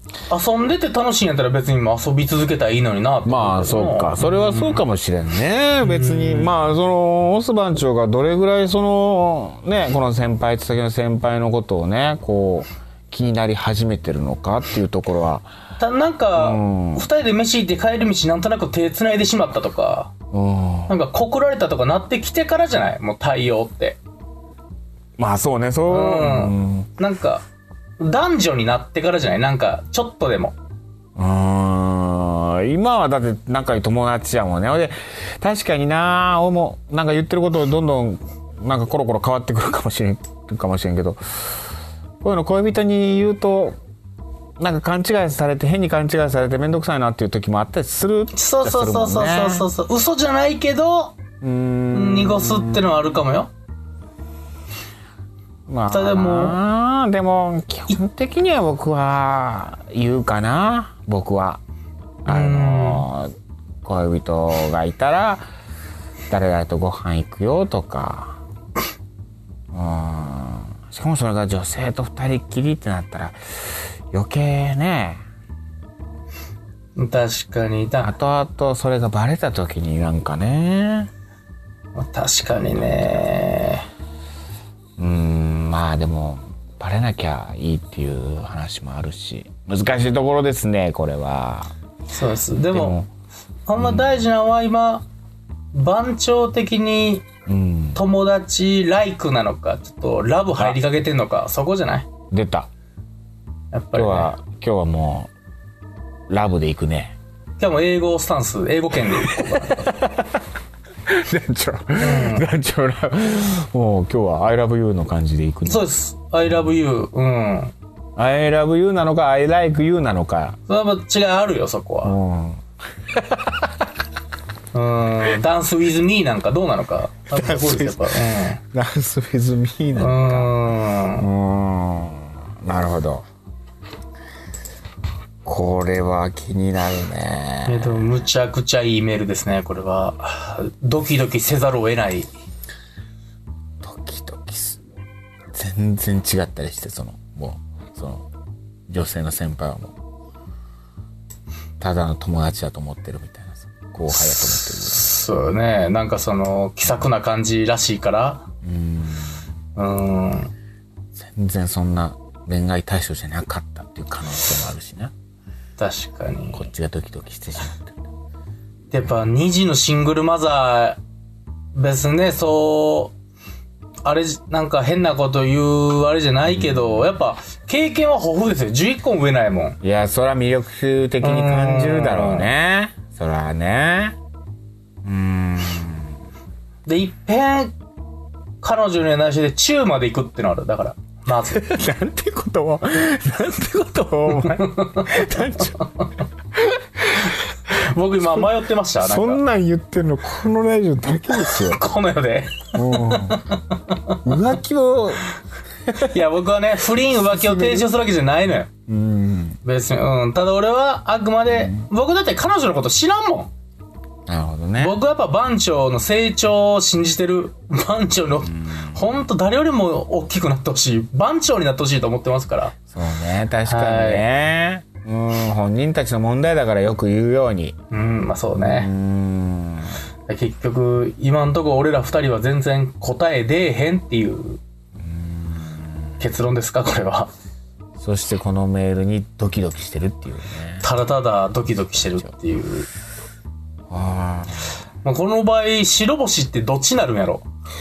遊んでて楽しいんやったら別に今遊び続けたらいいのになって思まあ、けどそうか。。それはそうかもしれんね。別に。まあ、その、オス番長がどれぐらい、その、ね、この先輩、先の先輩のことをね、こう、気になり始めてるのかっていうところは、たなんか、二人で飯行って帰り道なんとなく手繋いでしまったとか、なんか告られたとかなってきてからじゃないもう対応って。まあ、そうね、そう、うん。なんか、男女になってからじゃないなんか、ちょっとでも。うーん今はだって仲いい友達やもんね。ほいで、確かになおも、なんか言ってることどんどん、なんかコロコロ変わってくるかもしれん、かもしれんけど、こういうの恋人に言うと、なんか勘違いされて、変に勘違いされてめんどくさいなっていう時もあったりする。そうそうそうそうそうそうそう。嘘じゃないけど、濁すってのはあるかもよ。まただあ、でも、基本的には僕は、言うかな僕は。あの、恋人がいたら、誰々とご飯行くよとか。うん。しかもそれが女性と二人っきりってなったら、余計ね、確かに。だ後々それがバレた時になんかね、確かにねうん、まあでも、バレなきゃいいっていう話もあるし、難しいところですね、これは。そうですでももほんま大事なのは今番長的に友達ライクなのかちょっとラブ入りかけてんのかそこじゃない出た。やっぱ今り、日ね、は、今日はもう、ラブで行くね。今日も英語スタンス英語圏で 団長、団長、ラブもう今日は I love you の感じで行くね。そうです I love you うん I love you なのか、I like you なのか。それはやっぱ違いあるよそこうはん。うんダンス with me なんかどうなのか多分そこですよやっダンス with me なぱうんうんうん。なるほど。これは気になるね。えっと、むちゃくちゃいいメールですね、これは。ドキドキせざるを得ない。ドキドキす全然違ったりしてそのもうその女性の先輩はもうただの友達だと思ってるみたいなさ後輩だと思ってるそうね。なんかその、気さくな感じらしいから。うん。全然そんな恋愛対象じゃなかったっていう可能性もあるしね確かに。こっちがドキドキしてしまってるやっぱ、2児のシングルマザー、別にね、そう、あれじ、なんか変なこと言うあれじゃないけど、やっぱ経験は豊富ですよ。11個も上ないもん。いや、そら魅力的に感じるだろうね。そらね。で、いっぺん、彼女には内緒で中まで行くってのある。だから、まず。なんてことを、なんてことを、お前。なんちゅう僕今迷ってました。なんかそんなん言ってるの、このラジオだけですよ。この世で。浮気を、いや、僕はね、不倫浮気を提唱するわけじゃないのよ。別に、うん。ただ俺は、あくまで、僕だって彼女のこと知らんもん。なるほどね。僕はやっぱ番長の成長を信じてる。 番長の、ほんと誰よりも大きくなってほしい。番長になってほしいと思ってますから。そうね、確かにね。うん、本人たちの問題だからよく言うように。うん、まあそうね。結局、今んとこ俺ら二人は全然答え出えへんっていう結論ですか、これは。そしてこのメールにドキドキしてるっていうね。ただただドキドキしてるっていう。まあ、この場合、白星ってどっちになるんやろ